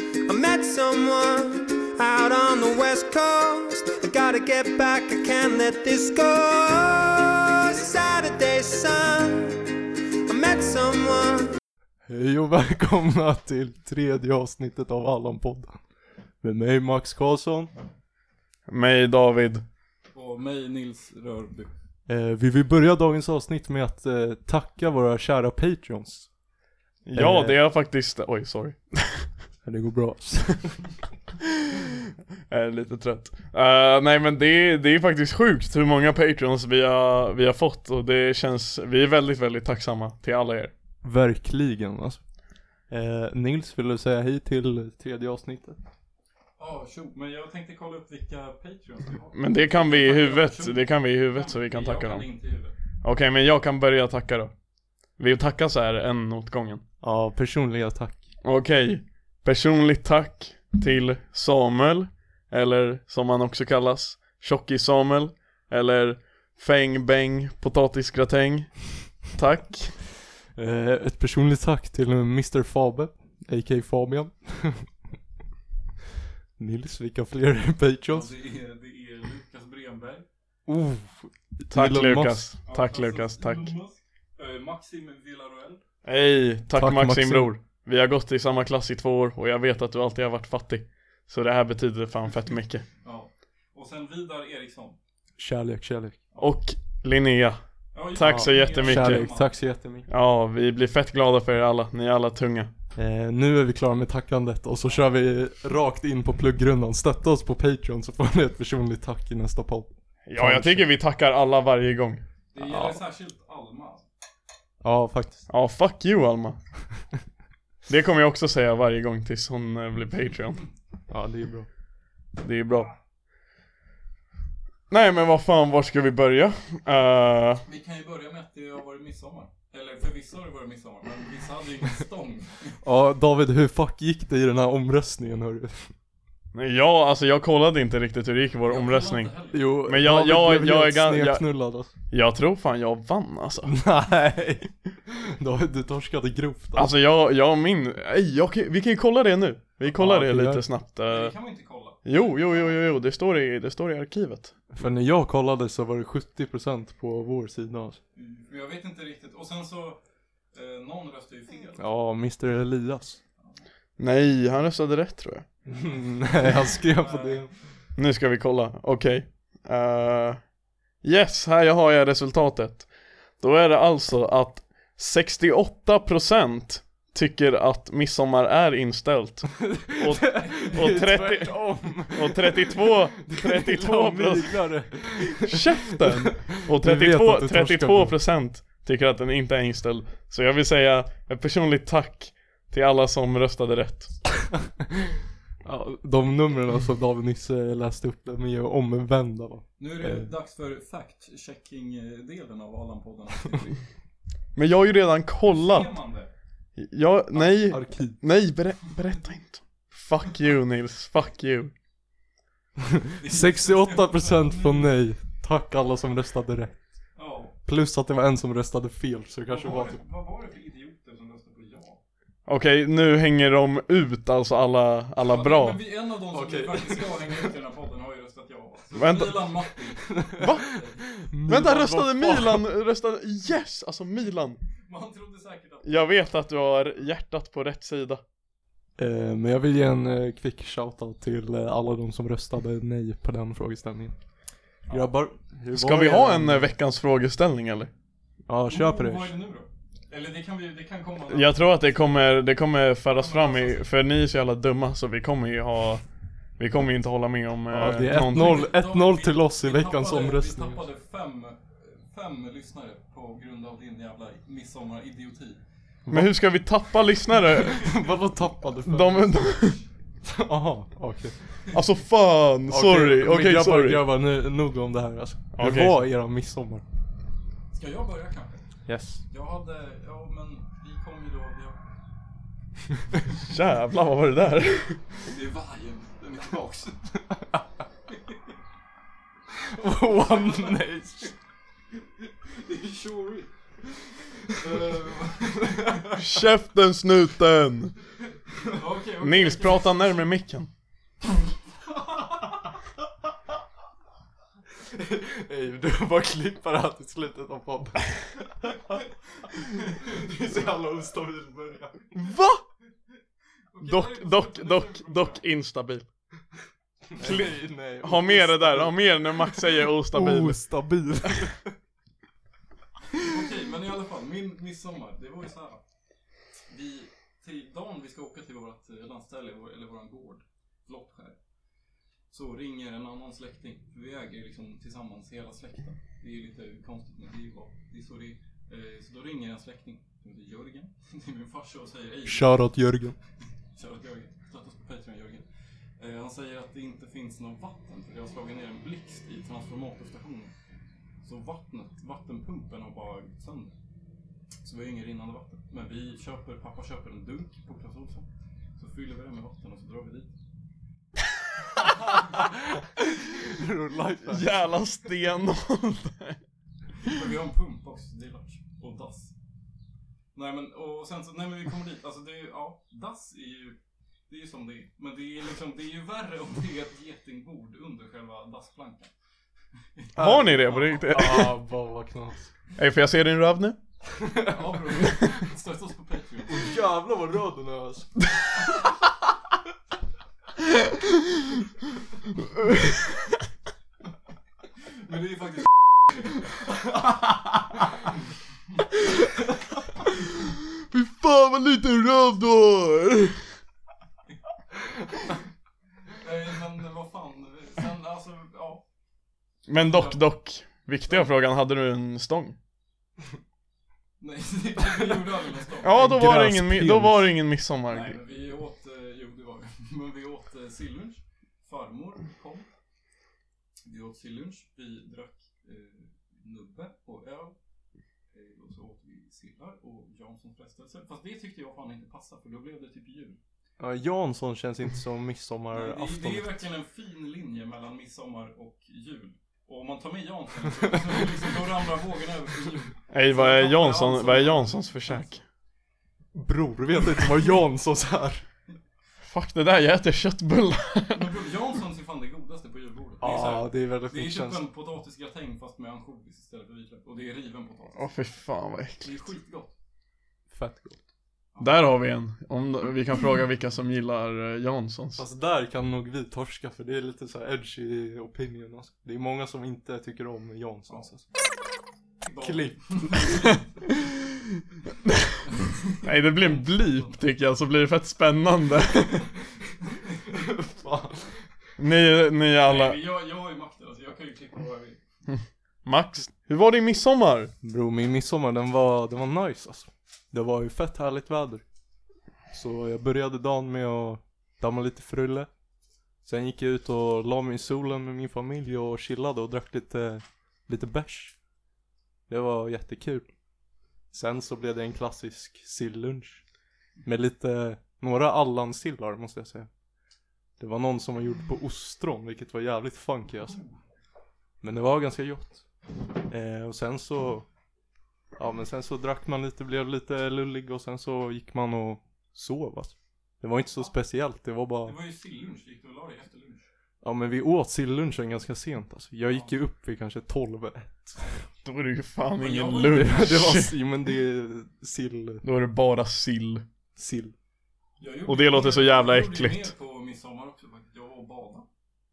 I met someone out on the west coast. I gotta get back, I can't let this go. Saturday sun. I met someone. Hej och välkomna till tredje avsnittet av Allan-podden. Med mig Max Karlsson. Mig David. Och mig Nils Rörby. Eh, vi vill börja dagens avsnitt med att eh, tacka våra kära patreons. Ja, Eh. det är faktiskt... Oj, sorry. Ja, Det går bra. Jag är lite trött. Eh, nej men det, det är faktiskt sjukt hur många patrons vi har, vi har fått och det känns... Vi är väldigt, väldigt tacksamma till alla er. Verkligen alltså. Eh, Nils, vill du säga hej till tredje avsnittet? Ja, tjo, men jag tänkte kolla upp vilka Patreons vi har. Men det kan vi i huvudet, det kan vi i huvudet så vi kan tacka jag dem. kan inte i huvudet. Okej, men jag kan börja tacka då. Vi tackar så här en åt gången. Ja, personliga tack. Okej, personligt tack till Samuel, eller som han också kallas, Tjockis-Samuel, eller Fäng Bäng Potatisgratäng. Tack. Eh, ett personligt tack till Mr Fabe, a.k. Fabian. Nils, vilka fler Ja, patreons? det, är, det är Lukas Bremberg. Oh, Tack Elon Lukas. Ja, Tack alltså, Lukas, tack. Elon Musk. Eh, Maxim Villaruel. Hej, tack, Tack, Maxim, Maxim. bror. Vi har gått i samma klass i två år och jag vet att du alltid har varit fattig. Så det här betyder fan fett mycket. Ja. Och sen Vidar Eriksson. Kärlek, kärlek. Och Linnea. Ja, just Tack det. så jättemycket. Kärlek, tack så jättemycket. Ja, vi blir fett glada för er alla. Ni är alla tunga. Eh, nu är vi klara med tackandet och så kör vi rakt in på pluggrundan. Stötta oss på Patreon så får ni ett personligt tack i nästa podd. Ja, jag tycker vi tackar alla varje gång. Det gäller särskilt Alma. Ja, faktiskt. Ja, fuck you Alma. Det kommer jag också säga varje gång tills hon eh, blir Patreon. Ja, det är bra. Det är bra. Nej men vad fan, var ska vi börja? Eh, Vi kan ju börja med att det har varit midsommar. Eller för vissa har det varit midsommar, men vissa hade ju ingen stång. Ja, David, hur fuck gick det i den här omröstningen hörru? nej, ja, alltså jag kollade inte riktigt hur det gick i vår Jag omröstning. kollar inte heller. Jo, Men jag- David jag- blev jag helt är gan- jag- snedknullad alltså. Jag tror fan jag vann alltså. Nej! David, du torskade grovt alltså. Alltså jag, jag och min, nej, jag, kan- vi kan ju kolla det nu. Vi kollar Ja, det vi gör lite det. snabbt. Men eh. Det kan man inte kolla. jo, jo, jo, jo, jo, det står i, det står i arkivet. För när jag kollade så var det 70% på vår sida alltså. Men Jag vet inte riktigt. Och sen så, eh, någon röstade ju fel. Ja, Mr Elias. Nej, han röstade rätt tror jag. Nej, han skrev på det. Nu ska vi kolla, okej. Eh, yes, här har jag resultatet. Då är det alltså att 68% tycker att midsommar är inställt. Och, och, 30, Tvärtom! och 32, 32 procent, procent. käften! Och Du vet 32, att du torskar 32 procent tycker att den inte är inställd. Så jag vill säga ett personligt tack till alla som röstade rätt. Ja, de numren som David nyss eh, läste upp, de är ju omvända va? Nu är det Eh. dags för fact-checking-delen av Allan-podden. Men jag har ju redan kollat. Ser man det? Jag, nej. Arkiv. Nej, berä berätta inte. Fuck you Nils, fuck you. 68% på nej. Tack alla som röstade rätt. Mm. Ja. Plus att det var en som röstade fel, så det kanske Vad var var, typ... det, vad var det för idioter som röstade på ja? Okej, nu hänger de ut alltså alla, alla Men bra. vi, en av dem som Okej. vi faktiskt ska hänga ut i den här podden har ju röstat ja. Så Vänta. Milan Matti. Va? Vänta, vad röstade fan? Milan? Röstade... Yes! Alltså Milan. Man trodde säkert att... Jag vet att du har hjärtat på rätt sida. Eh, men jag vill ge en eh, quick shoutout till eh, alla de som röstade nej på den frågeställningen. Grabbar, hur Ska var vi det? ha en eh, veckans frågeställning eller? Ja, kör på Vad är det. det nu då? Eller det kan, vi, det kan komma... Jag tror att det kommer, det kommer föras fram i, för ni är så jävla dumma så vi kommer ju ha Vi kommer ju inte hålla med om eh, Ja, det är någonting. 1-0, 1-0 till oss i Vi veckans tappade- omröstning. Vi tappade fem, fem lyssnare på grund av din jävla midsommaridioti. Men hur ska vi tappa lyssnare? Vadå tappade för? De, de, Aha, okej. alltså fan, sorry, men okej grabbar, sorry Grabbar, nu, nog om det här alltså. Det Okej. var era midsommar. Ska jag börja kanske? Yes. Jag hade, ja men vi kom ju då, vi har, Jävlar vad var det där? det är vargen, den är tillbaks. Åh nej. det är Shuri. Eh, Käften snuten! Okej, okej. Nils, prata närmare micken. Nej, du bara klipper allt i slutet av podden. det är så jävla ostabil början. Va? Okej, Dock, nu- dock, nu- nu- dock, dock instabil. Nej, nej. Ha med det där, ha med det när Max säger ostabil. Ostabil. Okej, men i alla fall, min midsommar, det var ju så här. Vi, till dagen vi ska åka till vårt eh, landställe, vår- eller våran gård, Loppskär, så ringer en annan släkting. För vi äger ju liksom tillsammans hela släkten. Det är ju lite konstigt, men det är ju bara, det är så det är. Eh, Så då ringer en släkting, som heter Jörgen, till min farsa och säger hej. Shoutout Jörgen. Shoutout Jörgen. Stöttas på Patreon Jörgen. Eh, han säger att det inte finns något vatten för det har slagit ner en blixt i transformatorstationen. Så vattnet, vattenpumpen har bara gått sönder. Så vi har inget rinnande vatten. Men vi köper, pappa köper en dunk på Clas Ohlson. Så fyller vi den med vatten och så drar vi dit. Lifehack. Jävla stenålder. Men vi har en pump också, det är large. Och dass. Nej men, och sen så, nej men vi kommer dit. Alltså det är ju, ja, dass är ju, det är ju som det är. Men det är liksom, det är ju värre om det är ett getingbord under själva dassplankan. Har ni det på riktigt? Ah, bara vad knas. Ej, får jag se din röv nu? Ja bror, stötta oss på Patreon. Jävlar vad röd den är alltså. Men det är ju faktiskt Fy fan vad liten röv du har! Nej men vad fan, sen alltså ja. Men dock, dock. Viktiga frågan, hade du en stång? Nej, det gjorde aldrig någon stopp. Ja, då var det Gräspels. ingen, mi- då var det ingen Nej midsommar. men vi åt, eh, jo det var vi. Men vi åt eh, sillunch. Farmor kom. Vi åt sillunch. Vi drack eh, nubbe och öl. Eh, och så åt vi sillar och Janssons frestelse. Fast det tyckte jag fan inte passade för då blev det typ jul. Ja, Jansson känns inte som Nej, det, är- det midsommarafton. är ju verkligen en fin linje mellan midsommar och jul. Och om man tar med Jansson så, så liksom, då ramlar vågorna över till jul. Ej, vad är, Jansson, vad är Janssons försök? Bror, vet inte vad Janssons är. Fuck det där, jag äter köttbullar. Men bror, Janssons är fan det godaste på julbordet. Det är, så Ja, här, det är väldigt det är fint typ känns. en potatisgratäng fast med ansjovis istället för vitlök. Och det är riven potatis. Åh fy fan vad äckligt. Det är skitgott. Fett gott. Där har vi en. Om vi kan fråga vilka som gillar eh, Janssons. Fast där kan nog vi torska för det är lite så här edgy opinion alltså. Det är många som inte tycker om Janssons alltså. Klipp. Nej det blir en blip tycker jag, så blir det fett spännande. Fan. Ni, ni alla. Nej, jag, jag har ju makten alltså. Jag kan ju klippa vad jag vill. Max, hur var din midsommar? Bro, min midsommar den var, den var nice alltså. Det var ju fett härligt väder. Så jag började dagen med att damma lite frulle. Sen gick jag ut och la mig i solen med min familj och chillade och drack lite, lite bärs. Det var jättekul. Sen så blev det en klassisk sillunch. Med lite, några Allan-sillar måste jag säga. Det var någon som var gjord på ostron, vilket var jävligt funky alltså. Men det var ganska gott. Eh, och sen så Ja men sen så drack man lite, blev lite lullig och sen så gick man och sov alltså. Det var inte så speciellt, det var Det bara var ju sillunch. Gick du och la dig efter lunch? Ja men vi åt sillunchen ganska sent alltså. Jag gick ju upp vid kanske 12 1. Då är det ju fan Men ingen jag- Det, lunch. det var, jo, men det är sill, Då är det bara sill. sill. Jag gjorde Och det ju låter mer- så jävla Jag gjorde äckligt. ju mer på midsommar också faktiskt. Jag var och badade